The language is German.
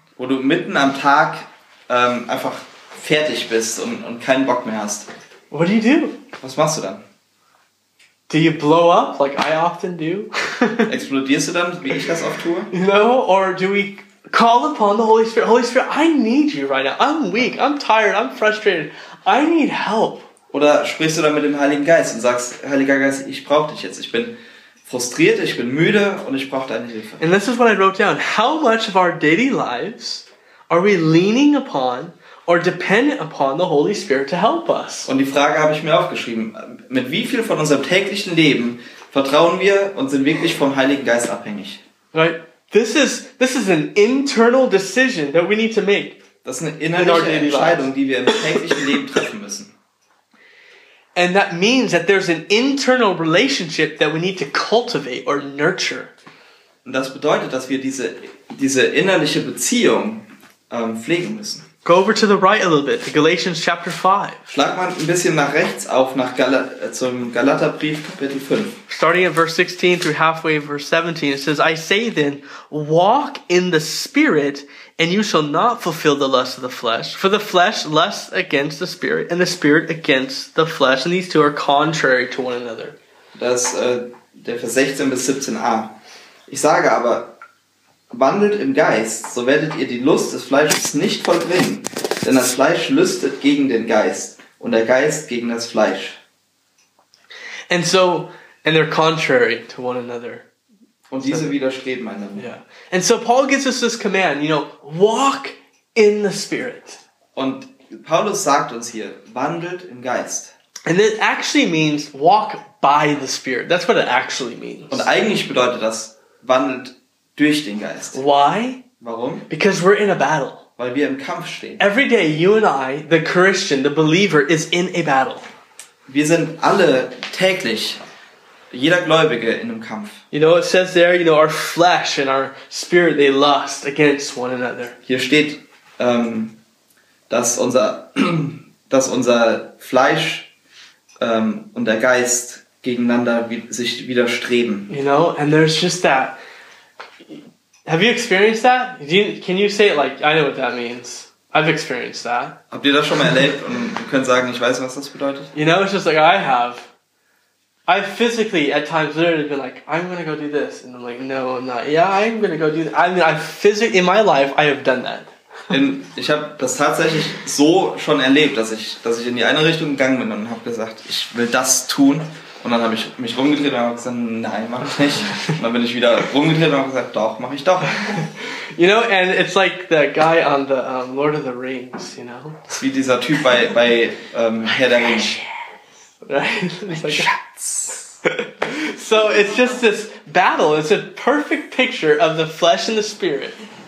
Wo du mitten am Tag ähm, einfach fertig bist und, und keinen Bock mehr hast. What do you do? Was machst du dann? Do you blow up, like I often do? Explodierst du dann, wie ich das oft tue? you know, or do we call upon the Holy Spirit? Holy Spirit, I need you right now. I'm weak, I'm tired, I'm frustrated, I need help. Oder sprichst du dann mit dem Heiligen Geist und sagst, Heiliger Geist, ich brauche dich jetzt. Ich bin frustriert, ich bin müde und ich brauche deine Hilfe. And this is what I wrote down. How much of our daily lives are we leaning upon or dependent upon the Holy Spirit to help us? Und die Frage habe ich mir aufgeschrieben. Mit wie viel von unserem täglichen Leben vertrauen wir und sind wirklich vom Heiligen Geist abhängig? Right? This is this is an internal decision that we need to make. Das ist eine In our innerliche daily Entscheidung, Genau die wir im täglichen Leben treffen müssen. And that means that there's an internal relationship that we need to cultivate or nurture. Und das bedeutet, dass wir diese, diese innerliche Beziehung ähm, pflegen müssen. Go over to the right a little bit to Galatians chapter 5, Schlag mal ein bisschen nach rechts auf nach Gala, äh, zum Galaterbrief Kapitel 5. starting at verse 16 through halfway verse 17. It says, I say then, walk in the Spirit, and you shall not fulfill the lust of the flesh. For the flesh lusts against the Spirit, and the Spirit against the flesh. And these two are contrary to one another. Das äh, der Vers 16 bis 17a. Ich sage aber, wandelt im Geist, so werdet ihr die Lust des Fleisches nicht vollbringen. Denn das Fleisch lüstet gegen den Geist und der Geist gegen das Fleisch. And so, and they're contrary to one another. Und diese widerstreben einander. Yeah. And so Paul gives us this command, you know, walk in the Spirit. Und Paulus sagt uns hier, wandelt im Geist. And it actually means walk by the Spirit. That's what it actually means. Und eigentlich bedeutet das, wandelt durch den Geist. Why? Warum? Because we're in a battle. Weil wir im Kampf stehen. Every day, you and I, the Christian, the believer, is in a battle. Wir sind alle täglich, jeder Gläubige in einem Kampf. You know, it says there, you know, our flesh and our spirit, they lust against one another. Hier steht, ähm, dass, unser, dass unser Fleisch ähm, und der Geist gegeneinander wi- sich widerstreben. You know, and there's just that. Have you experienced that? Do you, can you say it like, I know what that means? I've experienced that. Habt ihr das schon mal erlebt und ihr könnt sagen, ich weiß, was das bedeutet? You know, it's just like I have. I've physically at times literally been like, I'm gonna go do this, and I'm like, no, I'm not. Yeah, I'm gonna go do that. I mean, I've physically in my life I have done that. In, ich habe das tatsächlich so schon erlebt, dass ich, dass ich in die eine Richtung gegangen bin und habe gesagt, ich will das tun. Und dann habe ich mich rumgedreht und habe gesagt, nein, mach ich nicht. Und dann bin ich wieder rumgedreht und habe gesagt, doch, mache ich doch. You know, and it's like the guy on the um, Lord of the Rings. You know, Das ist wie dieser Typ bei, bei ähm, Herr der Ringe. right? It's like, Schatz. So it's just this battle. It's a perfect picture of the flesh and the spirit